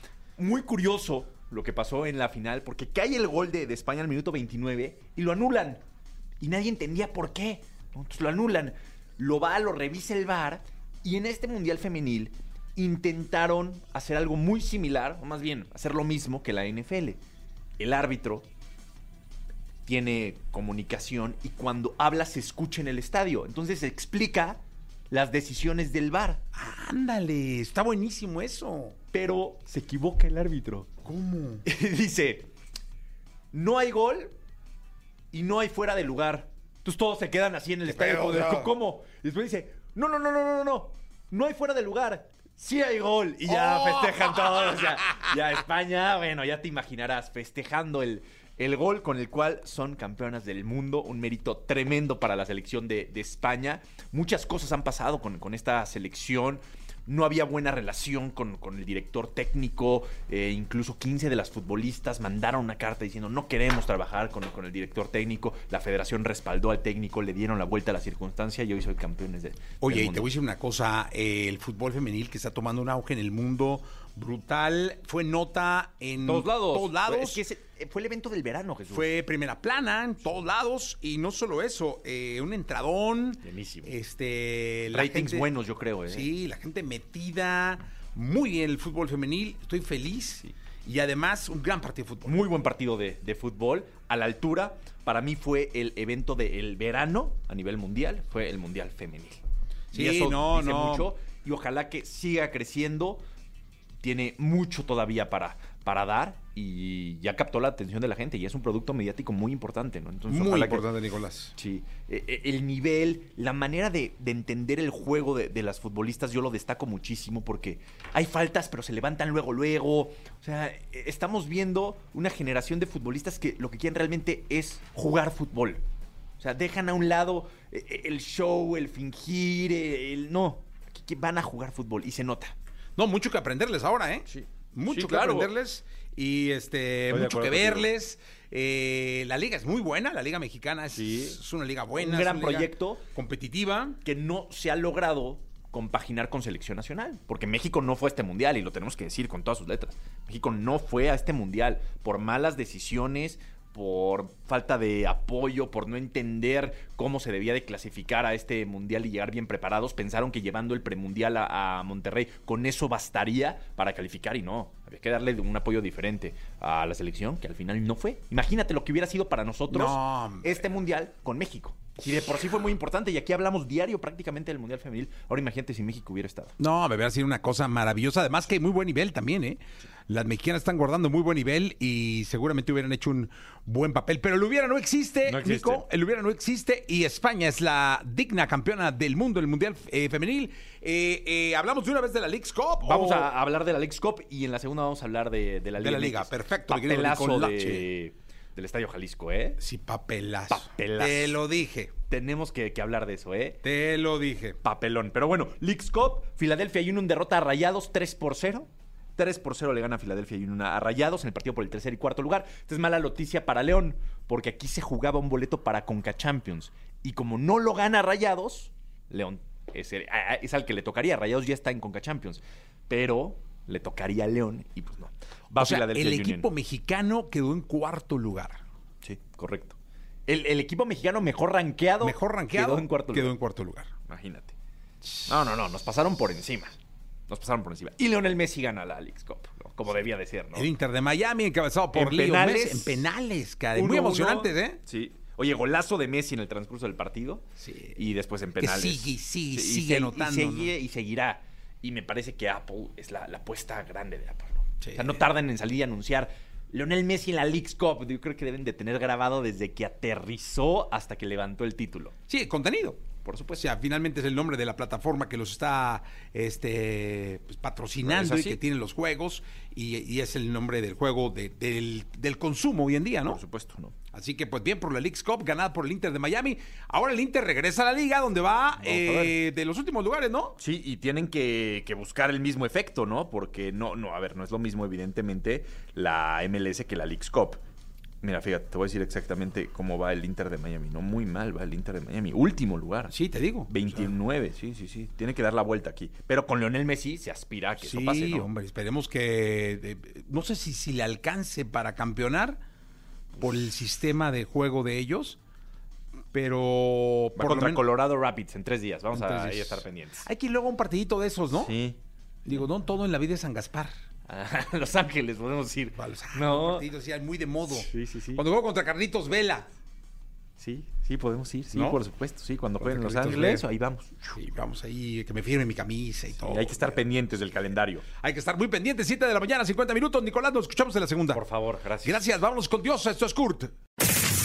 Muy curioso lo que pasó en la final porque cae el gol de, de España al minuto 29 y lo anulan. Y nadie entendía por qué. Entonces lo anulan. Lo va, lo revisa el VAR. Y en este Mundial Femenil intentaron hacer algo muy similar, o más bien, hacer lo mismo que la NFL. El árbitro tiene comunicación y cuando habla se escucha en el estadio. Entonces explica las decisiones del VAR. Ándale, está buenísimo eso. Pero se equivoca el árbitro. ¿Cómo? Dice, no hay gol y no hay fuera de lugar. Entonces todos se quedan así en el estadio. pedo, como de, bro? ¿Cómo? Y después dice, no, no, no, no, no, no, no. No hay fuera de lugar. Sí hay gol. Y ya ¡Oh! festejan todos. O sea, ya España, bueno, ya te imaginarás, festejando el, el gol con el cual son campeonas del mundo. Un mérito tremendo para la selección de, de España. Muchas cosas han pasado con, con esta selección. No había buena relación con, con el director técnico. eh, incluso 15 de las futbolistas mandaron una carta diciendo no queremos trabajar con, con el director técnico. La federación respaldó al técnico, le dieron la vuelta a la circunstancia y hoy soy campeones de. del Oye, y te mundo. voy a decir una cosa, eh, el fútbol femenil que está tomando un auge en el mundo brutal, fue nota en Todos lados. todos lados, Es que ese- fue el evento del verano, Jesús. fue primera plana en todos lados, y no solo eso, eh, un entradón, Buenísimo. este, Ratings buenos, yo creo, ¿eh? Sí, la gente metida, muy bien el fútbol femenil, estoy feliz, y además un gran partido de fútbol. Muy buen partido de, de fútbol, a la altura. Para mí fue el evento del verano a nivel mundial, fue el mundial femenil. Sí, no, no. y ojalá que siga creciendo. Tiene mucho todavía para, para dar y ya captó la atención de la gente y es un producto mediático muy importante, ¿no? Entonces, Muy ojalá que- importante, Nicolás. Sí, e- e- el nivel, la manera de, de entender el juego de, de las futbolistas, yo lo destaco muchísimo porque hay faltas, pero se levantan luego, luego. O sea, e- estamos viendo una generación de futbolistas que lo que quieren realmente es jugar fútbol. O sea, dejan a un lado e- e- el show, el fingir, e- el... No, Aquí que van a jugar fútbol y se nota. No, mucho que aprenderles ahora, ¿eh? Sí. Mucho Sí, que claro. aprenderles y este Estoy de mucho que acuerdo contigo. verles. Eh, la liga es muy buena, la liga mexicana es, Sí. es una liga buena. Un gran es una liga proyecto. Competitiva. que no se ha logrado compaginar con selección nacional, porque México no fue a este mundial y lo tenemos que decir con todas sus letras. México no fue a este mundial por malas decisiones, por falta de apoyo, por no entender cómo se debía de clasificar a este mundial y llegar bien preparados. Pensaron que llevando el premundial a, a Monterrey con eso bastaría para calificar y no. Había que darle un apoyo diferente a la selección que al final no fue. Imagínate lo que hubiera sido para nosotros No, hombre. este mundial con México. Y de por sí fue muy importante, y aquí hablamos diario prácticamente del mundial femenil. Ahora imagínate si México hubiera estado. No, me voy a decir una cosa maravillosa. Además que hay muy buen nivel también, ¿eh? Las mexicanas están guardando muy buen nivel y seguramente hubieran hecho un buen papel. Pero el hubiera no existe, No existe. Nico. El hubiera no existe y España es la digna campeona del mundo, el Mundial eh, Femenil. Eh, eh, ¿Hablamos de una vez de la League's Cup? Vamos o- a hablar de la Leagues Cup y en la segunda vamos a hablar de, de la Oh. De la Liga. Liga, MX. perfecto, mi querido Papelazo Nicolache. de- del Estadio Jalisco, ¿eh? Oh, Sí, papelazo. Papelazo. Te lo dije. Tenemos que, que hablar de eso, ¿eh? Te lo dije. Papelón. Pero bueno, Leagues Cup, Filadelfia Union derrota a Rayados 3 por 0. 3 por 0 le gana a Filadelfia Union a Rayados en el partido por el tercer y cuarto lugar. Esta es mala noticia para León, porque aquí se jugaba un boleto para Conca Champions. Y como no lo gana Rayados, León es, el- a- a- es al que le tocaría. Rayados ya está en Conca Champions. Pero le tocaría a León y pues no. Va O sea, el Philadelphia Union. equipo mexicano quedó en cuarto lugar. Sí, correcto. El, el equipo mexicano mejor rankeado. Mejor rankeado Quedó en cuarto lugar. lugar. Imagínate. No, no, no, nos pasaron por encima. Nos pasaron por encima. Y Leonel Messi gana la Alex Cup, ¿no? como debía de ser, ¿no? El Inter de Miami encabezado por En Leo penales. Messi, en penales, cara. Muy 1-1. emocionantes, ¿eh? Sí. Oye, golazo de Messi en el transcurso del partido. Sí. Y después en penales. sigue, sigue, sigue se- anotando, Y, sigue, y seguirá. Y me parece que Apple es la, la apuesta grande de Apple. ¿no? Sí. O sea, no tardan en salir y anunciar. Lionel Messi en la Leagues Cup, yo creo que deben de tener grabado desde que aterrizó hasta que levantó el título. Sí, contenido. Por supuesto, ya finalmente es el nombre de la plataforma que los está este, pues, patrocinando Es y así. que tiene los juegos y, y es el nombre del juego de- del, del consumo hoy en día, ¿no? Por supuesto, ¿no? Así que pues bien por la Leagues Cup ganada por el Inter de Miami. Ahora el Inter regresa a la liga donde va a eh, de los últimos lugares, ¿no? Sí, y tienen que, que buscar el mismo efecto, ¿no? Porque no, no, a ver, no es lo mismo, evidentemente, la MLS que la Leagues Cup. Mira, fíjate, te voy a decir exactamente cómo va el Inter de Miami. No, muy mal va el Inter de Miami. Último lugar. Sí, te digo. 29, sí, sí, sí. Tiene que dar la vuelta aquí. Pero con Leonel Messi se aspira a que Sí, eso pase, ¿no? hombre, esperemos que... eh, no sé si, si le alcance para campeonar por el sistema de juego de ellos, pero... Va por lo contra men- Colorado Rapids en tres días. Vamos a Entonces, ahí estar pendientes. Hay que ir luego a un partidito de esos, ¿no? Sí. Digo, no todo en la vida es San Gaspar. A Los Ángeles podemos ir. A los- no. Partidos ya muy de modo. Sí, sí, sí. Cuando juego contra Carlitos Vela. Sí, sí, podemos ir. Sí, ¿No? por supuesto. Sí, cuando Contra jueguen en Los Carlitos Ángeles, Vela. ahí vamos. Y vamos ahí, que me firme mi camisa y todo. Y hay que estar pendientes del calendario. Hay que estar muy pendientes. 7 de la mañana, 50 minutos. Nicolás, nos escuchamos en la segunda. Por favor, gracias. Gracias, vámonos con Dios. Esto es Kurt.